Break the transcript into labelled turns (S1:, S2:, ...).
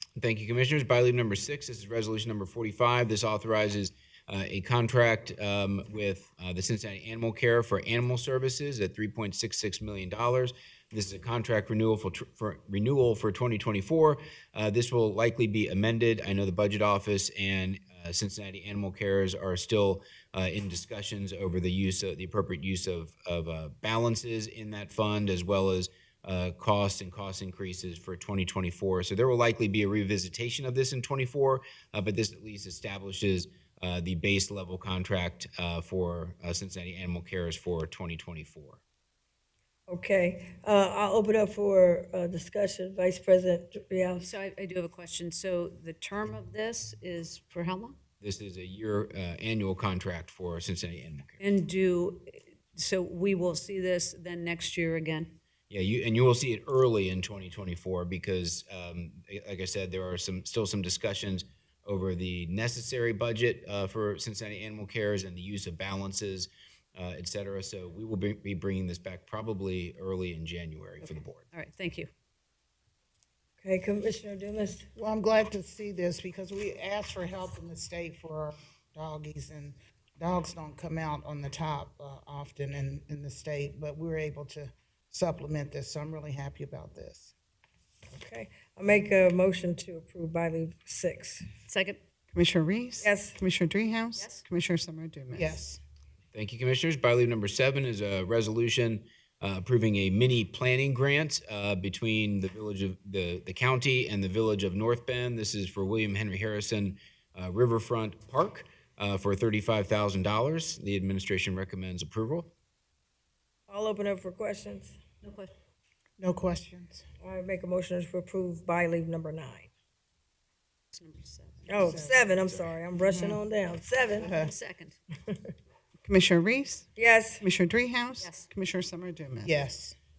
S1: Thank you, Commissioners. By leave number six, this is resolution number 45. This authorizes uh, a contract um, with uh, the Cincinnati Animal Care for animal services at $3.66 million. This is a contract renewal for, tr- for renewal for 2024. Uh, This will likely be amended. I know the Budget Office and uh, Cincinnati Animal Cares are still uh, in discussions over the use, of the appropriate use of, of uh, balances in that fund, as well as uh, costs and cost increases for 2024. So there will likely be a revisitation of this in '24, but this at least establishes uh, the base level contract uh, for uh, Cincinnati Animal Cares for 2024.
S2: okay. Uh, I'll open up for uh, discussion, Vice President Rios.
S3: So I I do have a question. So the term of this is for how long?
S1: This is a year, uh, annual contract for Cincinnati Animal Care.
S3: And do, so we will see this then next year again?
S1: Yeah, you, and you will see it early in 2024 because, um, i- like I said, there are some, still some discussions over the necessary budget uh, for Cincinnati Animal Cares and the use of balances, uh, et cetera. So we will be be bringing this back probably early in January for the board.
S3: All right, thank you.
S2: Okay, Commissioner Dumas,
S4: Well, I'm glad to see this because we asked for help in the state for our doggies, and dogs don't come out on the top uh, often in, in the state, but we were able to supplement this. So, I'm really happy about this.
S2: okay. I make a motion to approve by leave six.
S3: Second.
S5: Commissioner Reese?
S2: Yes.
S5: Commissioner Dreehouse? Yes. Commissioner Summer Dumas?
S4: Yes.
S1: Thank you, Commissioners. By leave number seven is a resolution uh, approving a mini planning grant uh, between the village of, the, the county and the village of North Bend. This is for William Henry Harrison uh, Riverfront Park uh, for $35,000. The administration recommends approval.
S2: I'll open up for questions.
S3: No question.
S4: No questions.
S2: I make a motion to approve by leave number nine.
S3: Number seven. Mm-hmm.
S2: Oh, seven, I'm sorry, I'm rushing on down. Seven,
S3: Second.
S5: Commissioner Reese?
S2: yes,
S5: Commissioner Dreehouse?
S3: Yes.
S5: Commissioner Summer Dumas?
S4: Yes.